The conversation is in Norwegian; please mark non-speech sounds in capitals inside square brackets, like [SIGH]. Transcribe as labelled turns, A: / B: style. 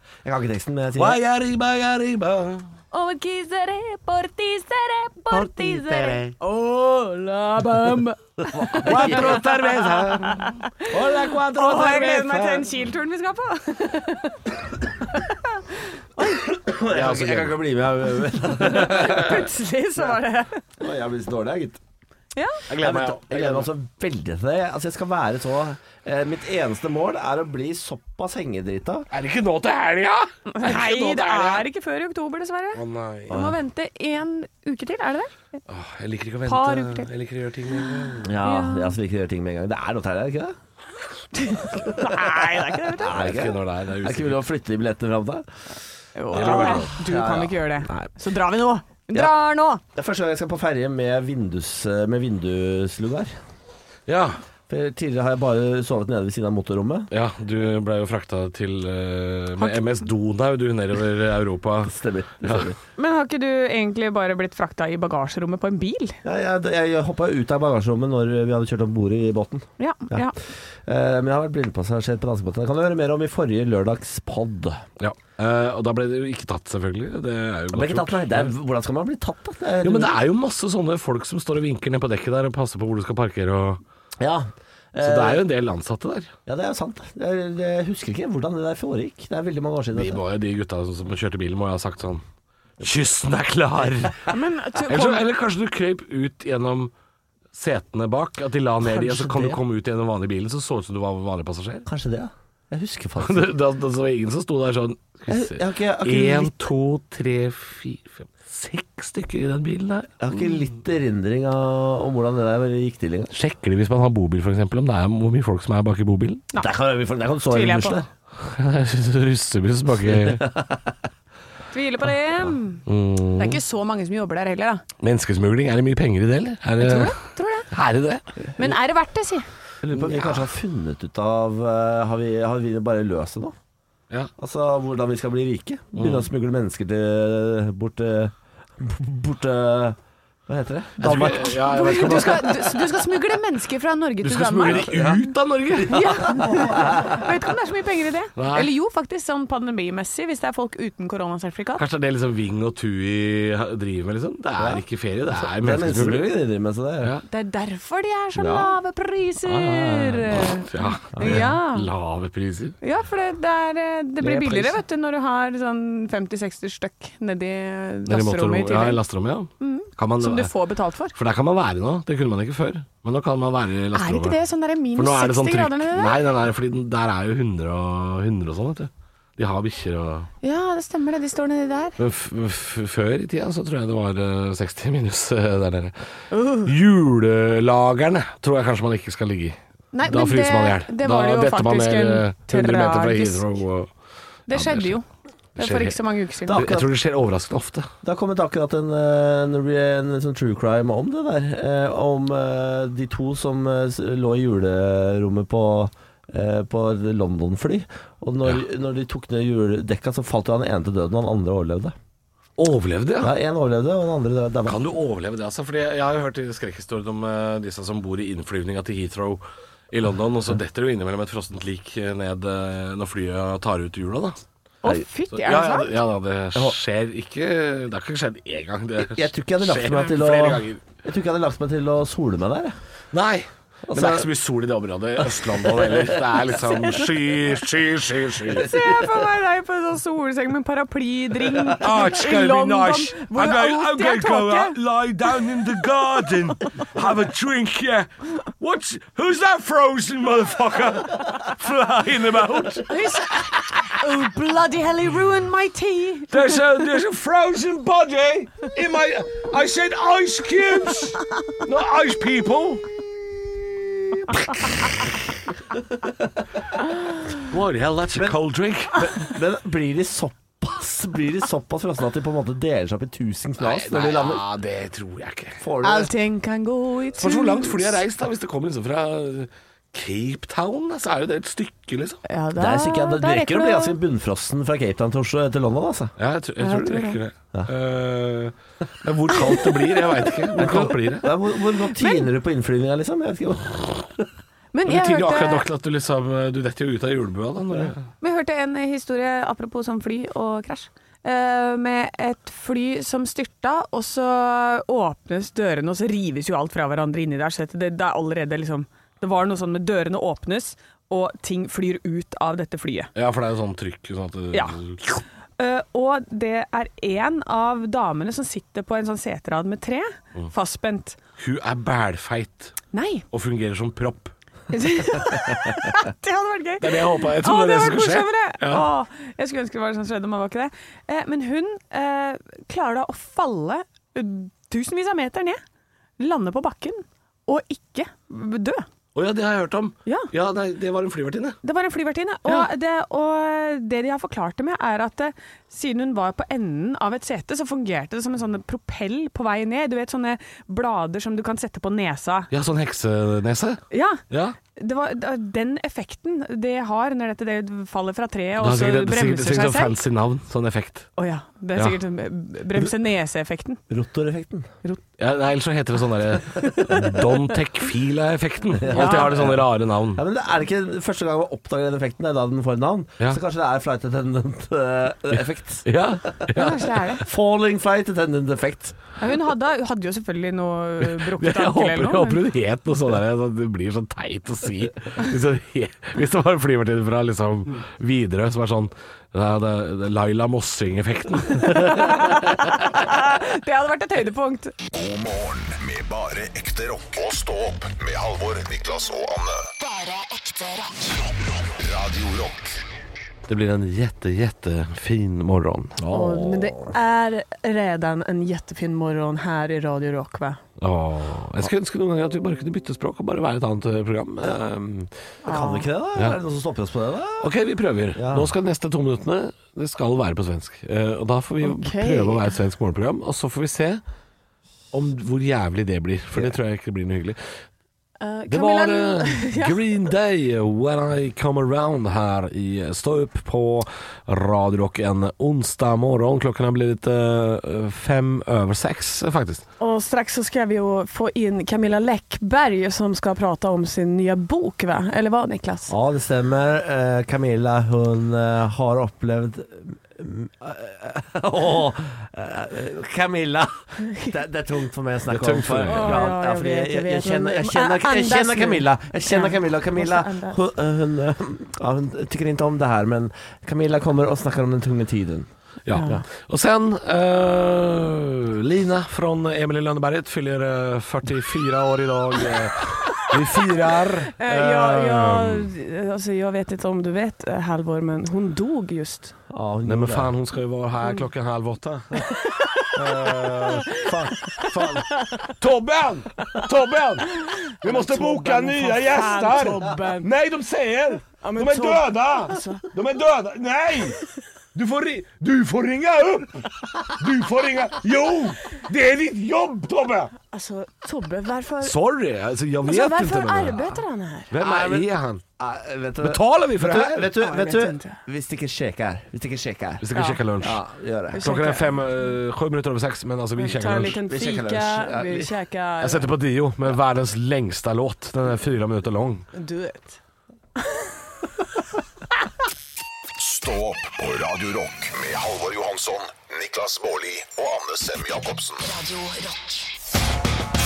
A: Jeg kan ikke teksten, men jeg sier det.
B: Guayariba-yariba.
C: Oh, quisere, por ti seré, por ti seré.
B: Hola,
C: [LAUGHS]
B: bamba. Cuatro
A: [LAUGHS]
B: cerveza. Hola, cuatro
C: Å, jeg gleder meg til
B: cerveza.
C: den Kiel-turen vi [LAUGHS] skal på.
A: Jeg
B: Jeg kan ikke bli med. Jeg,
C: Plutselig så var det
A: jeg blir så dårlig, jeg, gitt.
C: Ja.
B: jeg
A: Jeg,
B: gleder meg.
A: vet- jeg gleder meg så veldig til det. Altså, jeg skal være så eh, Mitt eneste mål er å bli såpass hengedrita.
B: Er det ikke nå til helga?
C: Nei, det er ikke før i oktober, dessverre.
B: Å nei.
C: Du må vente en uke til, er det det?
B: Åh, Jeg liker ikke å
C: Par uker
B: vente.
C: til.
B: Jeg liker å gjøre ting med en gang.
A: Ja, jeg skal ikke gjøre ting med en gang. Det er noe til det, er det ikke det?
C: [LAUGHS] Nei, det er ikke det. vet du.
A: Er det ikke?
B: når det er. Det
A: Er det ikke mulig å flytte de billettene fram der?
C: Jo,
A: Ja,
C: Du kan ikke gjøre det.
A: Nei.
C: Så drar vi nå. Vi drar nå.
A: Det er første gang jeg skal på ferie med, vindus, eh, med vinduslugar.
B: Ja.
A: For tidligere har jeg bare sovet nede ved siden av motorrommet.
B: ja, du ble jo frakta til eh, med MS Donau, du, nedover Europa.
A: Stemmer. det stemmer.
C: Men har ikke du egentlig bare blitt frakta i bagasjerommet på en bil?
A: Ja, jeg jeg hoppa ut av bagasjerommet når vi hadde kjørt om bordet i båten.
C: Ja. ja.
A: Eh, men jeg har vært blindpassasjer på danskebåten. Det kan du høre mer om i forrige lørdags pod.
B: Ja. Eh, og da ble det jo ikke tatt, selvfølgelig. Det er jo
A: Jeg ble ikke
B: godt
A: tatt, nei. Det er, hvordan skal man bli tatt, da? Det er,
B: Jo, men det er jo masse sånne folk som står og vinker ned på dekket der og passer på hvor du skal parkere og
A: ja. Eh,
B: Så det er jo en del ansatte der.
A: ja, det er jo sant. Det er, det, jeg husker ikke hvordan det der foregikk. Det er veldig mange år siden.
B: De,
A: dette.
B: må jo, de gutta som- som kjørte bilen må jo ha sagt sånn Kysten er klar!
C: Men uh, så
B: eller, så,
C: kom-
B: eller kanskje du krøyp ut gjennom setene bak, at de la ned de, og så
A: Kanskje
B: kan du
A: det.
B: komme ut gjennom vanlig bilen, så så ut som du var vanlig passasjer. [LAUGHS]
A: Kanskje det, ja. Jeg husker [LAUGHS] faktisk
B: Det, det, det var ingen som sto der sånn skal vi
A: Jeg-
B: se.
A: jeg har ikke- jeg har ikke
B: En,
A: litt-
B: to, tre, fire, fem Seks stykker i den bilen der.
A: Jeg har ikke litt erindring av om hvordan det der gikk til engang.
B: Sjekker de hvis man har bobil, f.eks., om det er hvor mye folk som er bak i bobilen? [LAUGHS]
A: Der kan vi- der kan du så
C: Tviler
A: en
C: jeg
A: buss
C: på.
A: der.
B: Russebuss baki [LAUGHS]
C: Tviler på det. Det er ikke så mange som jobber der heller, da.
B: Mm. Menneskesmugling, er det mye penger i det, eller? Er det,
C: Tror det. Tror det.
B: Er det det?
C: Men er det verdt det, si?
A: Jeg lurer på om vi kanskje har funnet ut av eh, Har vi, har vi bare løst det nå?
B: Ja.
A: Altså hvordan vi skal bli rike?
B: Mm.
A: Begynne å smugle mennesker til bort til Bort til Hva heter det? Danmark.
B: Ja, jeg vet ikke om
C: Du skal, du, du skal smugle mennesker fra Norge
B: Du
C: til
B: skal smugle
C: Danmark?
B: de ut av Norge?
C: Ja. Jeg vet ikke om det er så mye penger i det.
B: Nei.
C: Eller jo, faktisk sånn pandemimessig, hvis det er folk uten koronasertifikat.
B: Kanskje det er det liksom Ving og Tui driver med, liksom? Det er ikke ferie, det er
A: Det er menneskesmugling
B: menneskesmugling.
A: de driver med, så det er
B: Ja.
C: Det er derfor de er så
A: Ja.
C: lave priser.
B: Ja.
C: Eh, Ja.
B: Lave priser.
C: Ja, for det, det, er, eh, det
A: Det
C: blir
A: er
C: billigere
A: prisen.
C: vet du, når du har sånn 50-60 stykk nedi
B: Nede i
C: lasterommet i
B: motorrommet- Ja, i
C: tillegg. Mm.
B: lasterommet, ja. Kan man,
C: Som du får betalt for.
B: For der kan man være nå. Det kunne man ikke før. Men nå kan man være i
C: Er
B: lasterommet.
C: ikke det sånn der
B: For
C: minus
B: nå er det
C: 60
B: sånn trykk.
C: grader nedi der?
B: Nei, nei, nei, fordi den- der er jo 100 og, 100 og sånn, vet du. De har bikkjer og
C: Ja, det stemmer det. De står nedi der.
B: Men f f før i tida så tror jeg det var eh, 60 minus eh, der nede.
C: Uh.
B: Julelagerne tror jeg kanskje man ikke skal ligge i.
C: Nei,
B: Da
C: men
B: fryser man i hjel.
C: Det var
B: Da
C: jo
B: detter man
C: faktisk
B: ned eh,
C: en
B: 100 meter fra
C: tragisk
B: Heathrow. Og...
C: Det skjedde jo. Det er
B: skjer
C: for ikke så mange uker
A: Da-
C: siden.
B: Jeg jeg tror det skjer overraskende ofte.
A: Det har kommet akkurat en, eh, en, en, sånn true crime om det der. Eh, om eh, de to som eh, s- lå i julerommet på, eh, på et London-fly. Og når, når de tok ned juledekka, så falt jo han ene til døden, og han andre overlevde.
B: Overlevde,
A: Ja, én overlevde, og den andre daua.
B: Kan du overleve det, altså? Fordi jeg har jo hørt skrekkhistorier om eh, disse som bor i innflyvninga til Heathrow i London, og så detter det jo innimellom et frossent lik eh, ned eh, når flyet tar ut hjula, da.
C: Å, fytti, er
B: ja,
C: det
B: ja,
C: sant?
B: ja da, det skjer ikke Det har ikke skjedd én gang. Det
A: Jeg tror ikke jeg hadde lagt
B: skjer
A: meg til å
B: flere
A: Jeg
B: ganger.
A: tror ikke jeg hadde lagt meg til å sole meg der. jeg.
B: Nei. Men det er
A: Altså-
B: ikke så mye sol i det området. i Østlandet heller. Det er liksom [LAUGHS] sky, sky, sky. sky.
C: Se for meg deg på en sånn solseng med en paraplydrink
B: [LAUGHS] Ah,
C: i London, hvor det alltid er tåke.
B: lie down in the garden, have a drink, yeah. What's, who's that frozen motherfucker [LAUGHS] flying about?
C: This- Oh, bloody hell, he ruined my tea.
B: There's a, there's a frozen body in my... I said ice cubes, not ice people. What the hell, that's a cold drink.
A: Men blir de såpass Blir de såpass frosne at de på en måte deler seg opp i tusen knas når de lander?
B: ja, det tror jeg ikke.
A: Får du det?
C: Allting kan gå i
B: For så
C: tur.
B: langt flyet har reist, da, hvis det kommer liksom fra Cape Town? Altså, er jo det et stykke, liksom?
C: Ja,
A: Det er sikkert, det
C: da
A: rekker å bli ganske bunnfrossen fra Cape Town til Oslo til London, altså.
B: Ja, jeg, tror- jeg
C: Ja,
B: tror
C: jeg
B: det
C: tror
B: rekker det. Eh, men hvor kaldt det blir, jeg veit ikke. Hvor kaldt blir det?
A: Det er, hvor, hvor godt tiner du på innflyvninga, liksom? Jeg vet ikke.
B: Men
C: Men
B: Det
C: jeg
B: tyder jo akkurat nok
C: hørte,
B: til at du liksom Du detter jo ut av julebua da. Når du,
C: vi hørte en historie apropos sånn fly og krasj. eh, med et fly som styrta, og så åpnes dørene, og så rives jo alt fra hverandre inni der. Så det, det er allerede liksom Det var noe sånn med dørene åpnes, og ting flyr ut av dette flyet.
B: ja, for det er jo sånn trykk sånn at det,
C: Ja. Eh, og det er én av damene som sitter på en sånn seterad med tre,
B: Mm.
C: fastspent.
B: Hun er bælfeit
C: Nei! [LAUGHS]
B: og fungerer som propp.
C: det hadde vært gøy.
B: Det er det jeg håpa. Jeg
C: Å,
B: trodde
C: det
B: det
C: var
B: skulle skje.
C: morsommere!
B: Ja.
C: Å, jeg skulle ønske det var det som skjedde, men det var ikke det. Eh, men hun eh, klarer da å falle eh, tusenvis av meter ned, lande på bakken og ikke dø.
B: Å ja, det har jeg hørt om.
C: Ja.
B: Ja, nei, det var en flyvertinne.
C: Det var en flyvertinne, og, det, og det de har forklart det med, er at eh, siden hun var på enden av et sete, så fungerte det som en sånn propell på vei ned. Du vet sånne blader som du kan sette på nesa.
B: Ja, sånn heksenese.
C: Ja,
B: Ja.
C: det var da- den effekten det har når dette det faller fra treet og
B: Det er
C: så
B: sikkert, det er sikkert, det
C: bremser
B: er sikkert
C: seg
B: sånn
C: selv.
B: fancy navn, sånn effekt.
C: Å ja. Det er
B: Ja.
C: sikkert sånn bremse nese-effekten.
A: Rotoreffekten.
B: Ja, nei, ellers så heter det sånn derre Dontech-fila-effekten. Alltid har det sånne rare navn.
A: Ja, men det er det ikke første gang man oppdager den effekten, det er da den får et navn.
B: Ja.
A: Så kanskje det er flight attendant-effekt.
B: Ja. [LAUGHS]
C: Ja, kanskje det er det.
A: Falling flight attendant-effekt.
C: Ja, hun hadde, hun hadde jo selvfølgelig noe brukket
B: Jeg
C: ankel
B: håper,
C: eller
B: jeg
C: noe.
B: håper
C: men-
B: hun het noe sånt. Der, så det blir så teit å si. Hvis, det- hvis det var en flyvertinne fra liksom, Widerøe som er sånn ja, det, det, Laila Mossing-effekten.
C: Det hadde vært et høydepunkt.
D: God morgen med bare ekte rock. Og stå opp med Halvor, Niklas og Anne.
E: Bare ekte rock.
D: Radio Rock
B: Det blir en jette, jette fin morgen.
C: men det er redan en jättefin morgen her i Radio Rock, va?
B: Åh. Jeg skulle ønske noen ganger at vi bare kunne bytte språk og bare være et annet eh, program. Ehm,
A: Kan vi ikke det, da? Er det noen som stopper oss på det? da?
B: Ok, vi prøver.
A: Ja.
B: Nå skal de neste to minuttene Det skal være på svensk. Eh, Og da får vi
C: Ok.
B: prøve å være et svensk morgenprogram, og så får vi se om hvor jævlig det blir. For det tror jeg ikke blir noe hyggelig. Det var
C: [LAUGHS]
B: eh, Green Day, When I Come Around her i Stå opp på Radio Rock en onsdag morgen. Klokken er blitt eh, fem over seks, eh, faktisk.
C: Og straks så skal vi jo få inn Camilla Läckberg som skal prate om sin nye bok, va? Eller hva, Niklas?
A: Ja, det stemmer. Eh, Camilla, hun eh, har opplevd Mm, [LAUGHS] eh, Åh! eh, Camilla! Det, det er tungt for meg å
B: Det er
A: snakke om.
B: tungt for deg.
A: ja,
C: Å,
A: ja,
C: ja, jeg
A: fordi
C: vet,
A: jeg,
C: jeg
A: jeg,
C: vet,
A: kjenner, jeg,
C: men-
A: kjenner, jeg
C: Andas
A: kjenner
C: nu.
A: Camilla. Jeg
C: Ja,
A: kjenner Camilla. Camilla
C: måste andas.
A: hun, eh, hun, eh, ja, hun tycker inte om det her, men Camilla kommer og snakker om den tunge tiden.
B: Ja. Og sen eh, Lina fra Emil i Lønneberget fyller eh, 44 år i dag. Eh, Vi firar.
C: jag,
B: Eh,
C: altså, vet ikke om du vet, eh, Halvor, men hun dog just.
A: Ja, hun
B: Nej men
A: gjorde det.
B: fan hon ska ju vara här klockan halv åtta. Eh, fan, fan. Tobben! Tobben! Vi måste boka nya gäster! Nej de säger! De är döda! De är döda! Nej! Du får, ri- du får ringa upp! Du får ringa... Jo! Det är ditt jobb Tobbe!
C: Alltså, Altså, Tobbe, altså, varför,
B: Sorry, alltså jag vet
C: alltså, varför
B: inte. Men...
C: arbetar han här?
B: Vem är, är han?
A: Eh, vet du,
B: Betalar vi för det
A: vet du,
B: här?
A: vet du,
C: Ja, jeg
A: vet
C: vet
A: du,
C: ikke.
A: vi stikker kjekk her. Vi stikker kjekk her.
B: Vi ska käka lunch.
A: Ja, gjør det.
B: Klockan är fem, eh, sju minuter över sex men alltså vi
C: Vi tar
B: käkar
C: en
B: lunch.
C: liten
A: Vi käkar
C: fika,
A: lunch. Ja,
C: vi
A: vi-
C: käkar
B: Jag sätter på Dio med världens längsta låt. Den är fyra minuter lång.
A: Altså-
C: duett.
D: Stå opp på Radio Rock med Halvor Johansson, Niklas Baarli og Anne Sem Jacobsen.
E: Radio Rock.